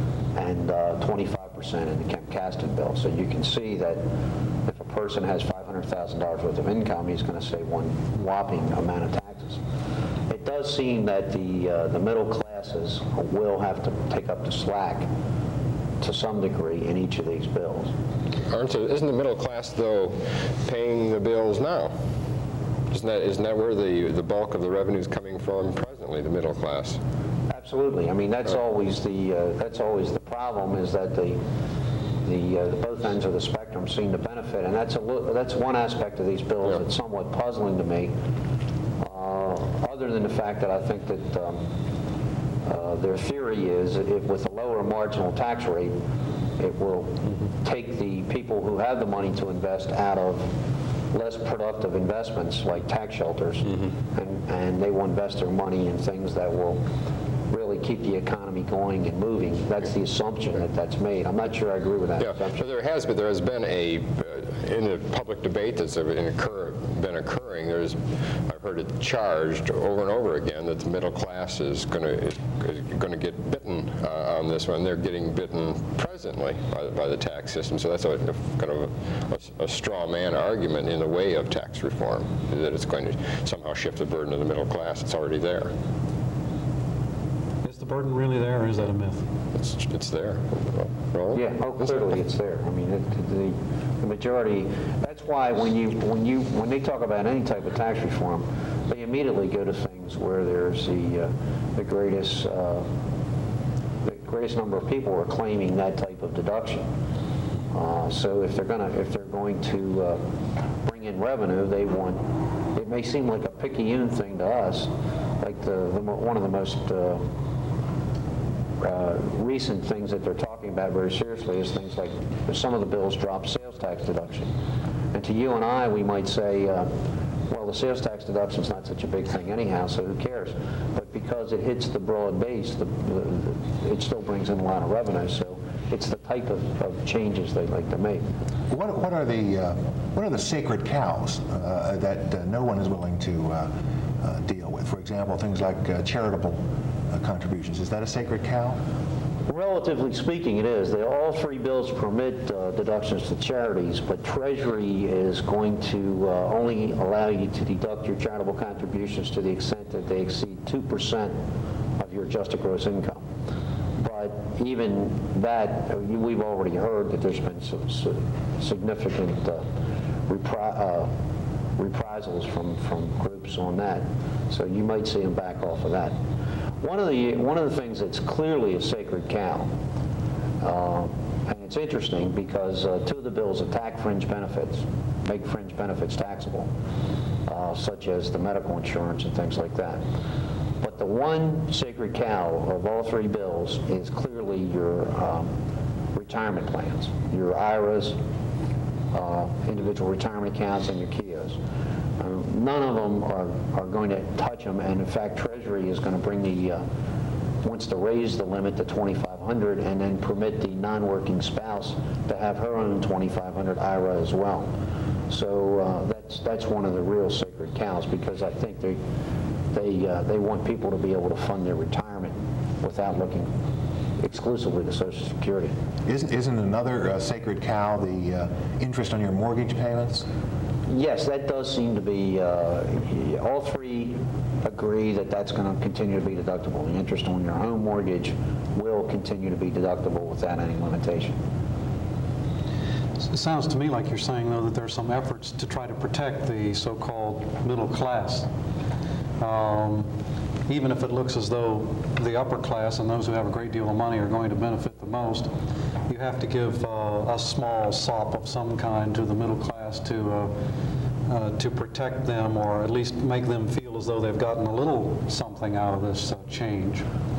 and uh, 25% in the Kemp Kasten bill. So you can see that if a person has $500,000 worth of income, he's going to save one whopping amount of taxes. It does seem that the, uh, the middle classes will have to take up the slack to some degree in each of these bills. Aren't, isn't the middle class, though, paying the bills now? Isn't that, isn't that where the, the bulk of the revenue is coming from presently, the middle class? Absolutely. I mean, that's always the, uh, that's always the problem, is that the, the, uh, the both ends of the spectrum seem to benefit, and that's a, that's one aspect of these bills Yeah. that's somewhat puzzling to me, uh, other than the fact that I think that um, uh, their theory is that if with a lower marginal tax rate, it will take the people who have the money to invest out of less productive investments like tax shelters, and, and they will invest their money in things that will really keep the economy going and moving. That's the assumption that that's made. I'm not sure I agree with that Yeah, so assumption. there has been, there has been a, uh, in the public debate that's been occur- been occurring, there's, I've heard it charged over and over again that the middle class is going to, is going to get bitten uh, on this one. They're getting bitten presently by, by the tax system, so that's a a kind of a, a straw man argument in the way of tax reform, that it's going to somehow shift the burden to the middle class. It's already there. Is the burden really there, or is that a myth? It's, it's there. Roland? Yeah, oh, clearly it's there. I mean, it- the, the majority, that's why when you, when you, when they talk about any type of tax reform, they immediately go to things where there's the, uh, the greatest, uh, the greatest number of people are claiming that type of deduction. Uh, So if they're gonna, if they're going to uh, bring in revenue, they want, it may seem like a picayune thing to us, like the, the one of the most uh, recent things that they're talking about very seriously is things like, some of the bills drop sales tax deduction. And to you and I, we might say, uh, well, the sales tax deduction's not such a big thing anyhow, so who cares? But because it hits the broad base, the, the- it still brings in a lot of revenue, so it's the type of, of changes they'd like to make. What, what are the uh, what are the sacred cows uh, that uh, no one is willing to uh, deal with? For example, things like charitable contributions. Is that a sacred cow? Relatively speaking, it is. They, all three bills permit uh, deductions to charities, but Treasury is going to uh, only allow you to deduct your charitable contributions to the extent that they exceed 2% of your adjusted gross income. But even that, uh, we've already heard that there's been some si- significant uh, repri- uh, reprisals from, from groups on that. So you might see them back off of that. One of the, one of the things that's clearly a sacred cow, uh, and it's interesting because uh, two of the bills attack fringe benefits, make fringe benefits taxable, uh, such as the medical insurance and things like that. But the one sacred cow of all three bills is clearly your um, retirement plans, your IRAs, uh, individual retirement accounts, and your Keoghs. None of them are, are going to touch them, and in fact, Treasury is going to bring the, uh, wants to raise the limit to 2,500 and then permit the non-working spouse to have her own 2,500 IRA as well. So uh, that's, that's one of the real sacred cows, because I think they, they, uh, they want people to be able to fund their retirement without looking exclusively to Social Security. Isn't, isn't another uh, sacred cow the uh, interest on your mortgage payments? Yes, that does seem to be, uh, all three agree that that's going to continue to be deductible. The interest on your home mortgage will continue to be deductible without any limitation. It sounds to me like you're saying, though, that there are some efforts to try to protect the so-called middle class. Um, even if it looks as though the upper class and those who have a great deal of money are going to benefit the most, you have to give uh, a small sop of some kind to the middle class to, uh, uh, to protect them or at least make them feel as though they've gotten a little something out of this uh, change.